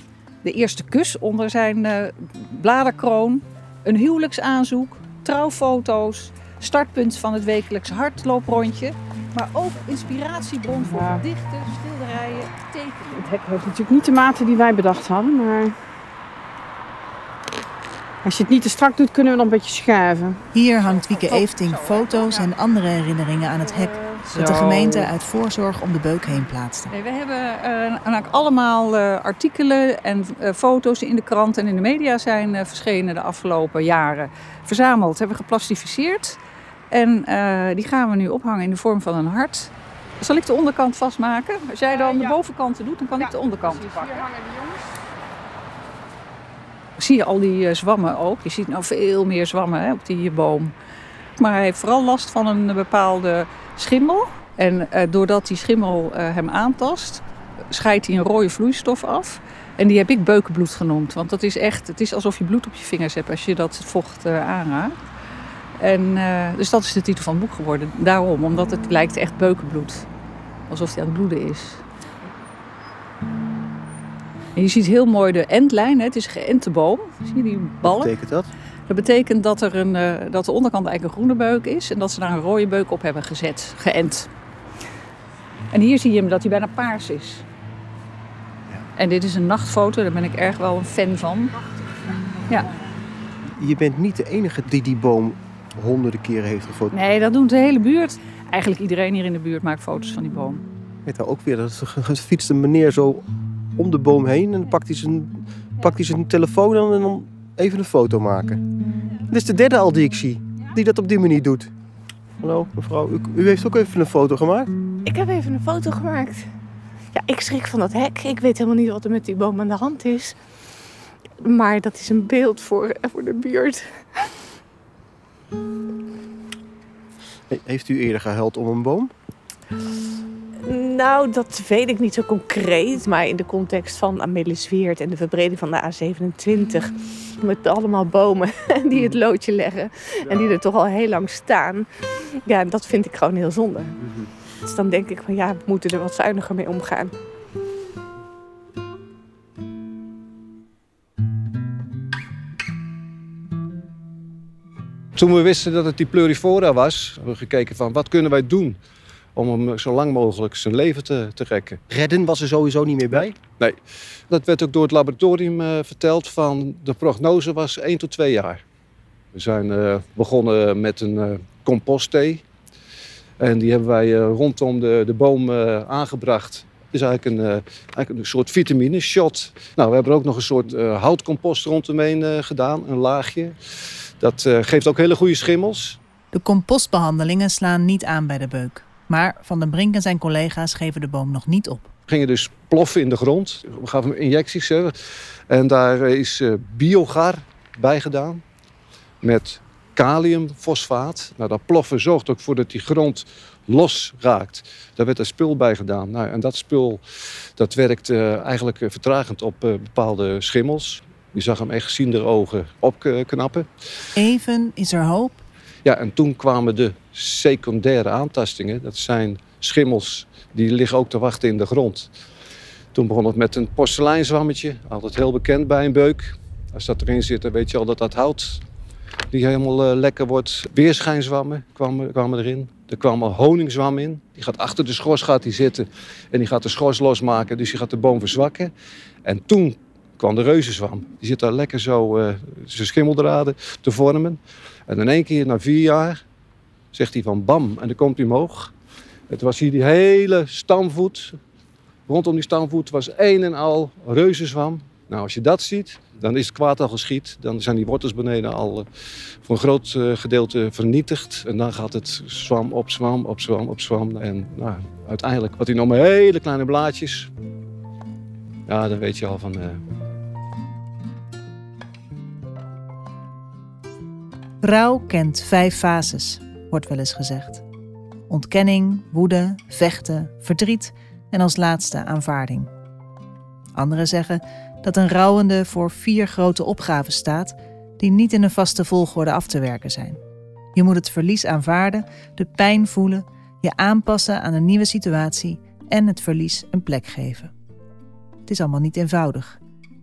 de eerste kus onder zijn eh, bladerkroon, een huwelijksaanzoek, trouwfoto's, startpunt van het wekelijks hardlooprondje, maar ook inspiratiebron voor Ja. gedichten, schilderijen, tekeningen. Het hek heeft natuurlijk niet de maten die wij bedacht hadden, maar... Als je het niet te strak doet, kunnen we nog een beetje schuiven. Hier hangt Wieke Eefting foto's en andere herinneringen aan het hek, dat de gemeente uit voorzorg om de beuk heen plaatste. Nee, we hebben eh, eigenlijk allemaal eh, artikelen en eh, foto's die in de krant en in de media zijn eh, verschenen de afgelopen jaren. Verzameld, hebben we geplastificeerd. En eh, die gaan we nu ophangen in de vorm van een hart. Zal ik de onderkant vastmaken? Als jij dan de bovenkanten doet, dan kan ik de onderkant pakken. Zie je al die eh, zwammen ook? Je ziet nou veel meer zwammen hè, op die boom. Maar hij heeft vooral last van een bepaalde schimmel. En eh, doordat die schimmel eh, hem aantast, scheidt hij een rode vloeistof af. En die heb ik beukenbloed genoemd. Want dat is echt, het is alsof je bloed op je vingers hebt als je dat vocht aanraakt. En, dus dat is de titel van het boek geworden. Daarom, omdat het lijkt echt beukenbloed. Alsof hij aan het bloeden is. En je ziet heel mooi de endlijn. Hè? Het is een geënte boom. Zie je die ballen? betekent dat? Dat betekent dat, er een, eh, dat de onderkant eigenlijk een groene beuk is. En dat ze daar een rode beuk op hebben gezet. Geënt. En hier zie je hem dat hij bijna paars is. En dit is een nachtfoto. Daar ben ik erg wel een fan van. Ja. Je bent niet de enige die die boom honderden keren heeft gefotografeerd. Nee, dat doet de hele buurt. Eigenlijk iedereen hier in de buurt maakt foto's van die boom. Weet nou ook weer, dat een meneer zo om de boom heen en dan pakt hij zijn, pakt hij zijn telefoon aan en dan even een foto maken. Dit is de derde al die ik zie, die dat op die manier doet. Hallo mevrouw, u, u heeft ook even een foto gemaakt? Ik heb even een foto gemaakt. Ja, ik schrik van dat hek. Ik weet helemaal niet wat er met die boom aan de hand is. Maar dat is een beeld voor, voor de buurt. He- Heeft u eerder gehuild om een boom? Nou, dat weet ik niet zo concreet. Maar in de context van Amelisweert en de verbreding van de A27. Met allemaal bomen die het loodje leggen. En die er toch al heel lang staan. Ja, dat vind ik gewoon heel zonde. Dus dan denk ik van ja, we moeten er wat zuiniger mee omgaan. Toen we wisten dat het die pleurifora was, hebben we gekeken van wat kunnen wij doen om hem zo lang mogelijk zijn leven te, te rekken. Redden was er sowieso niet meer bij? Nee, dat werd ook door het laboratorium eh, verteld van de prognose was 1 tot 2 jaar. We zijn eh, begonnen met een eh compostthee. En die hebben wij eh, rondom de, de boom eh, aangebracht. Het is eigenlijk een, eh, eigenlijk een soort vitamine shot. Nou, we hebben er ook nog een soort eh, houtcompost rondomheen eh, gedaan, een laagje. Dat eh, geeft ook hele goede schimmels. De compostbehandelingen slaan niet aan bij de beuk. Maar Van den Brink en zijn collega's geven de boom nog niet op. We gingen dus ploffen in de grond. We gaven hem injecties. Hè. En daar is eh, biogar bij gedaan. Met kaliumfosfaat. Nou, dat ploffen zorgt ook voor dat die grond los raakt. Daar werd er spul bij gedaan. Nou, en dat spul dat werkt eh, eigenlijk eh, vertragend op eh, bepaalde schimmels. Je zag hem echt zien ogen opknappen. Even is er hoop. Ja, en toen kwamen de secundaire aantastingen. Dat zijn schimmels die liggen ook te wachten in de grond. Toen begon het met een porseleinzwammetje. Altijd heel bekend bij een beuk. Als dat erin zit, dan weet je al dat dat hout die helemaal eh, lekker wordt. Weerschijnzwammen kwamen, kwamen erin. Er kwam een honingzwam in. Die gaat achter de schors gaat die zitten. En die gaat de schors losmaken. Dus die gaat de boom verzwakken. En toen kwam de reuzenzwam. Die zit daar lekker zo eh, zijn schimmeldraden te vormen. En in één keer na vier jaar zegt hij van bam. En dan komt hij omhoog. Het was hier die hele stamvoet. Rondom die stamvoet was één en al reuzenzwam. Nou, als je dat ziet, dan is het kwaad al geschied. Dan zijn die wortels beneden al eh, voor een groot eh, gedeelte vernietigd. En dan gaat het zwam op zwam op zwam op zwam. En nou, uiteindelijk had hij nog maar hele kleine blaadjes. Ja, dan weet je al van... eh, Rouw kent vijf fases, wordt wel eens gezegd. Ontkenning, woede, vechten, verdriet en als laatste aanvaarding. Anderen zeggen dat een rouwende voor vier grote opgaven staat die niet in een vaste volgorde af te werken zijn. Je moet het verlies aanvaarden, de pijn voelen, je aanpassen aan een nieuwe situatie en het verlies een plek geven. Het is allemaal niet eenvoudig.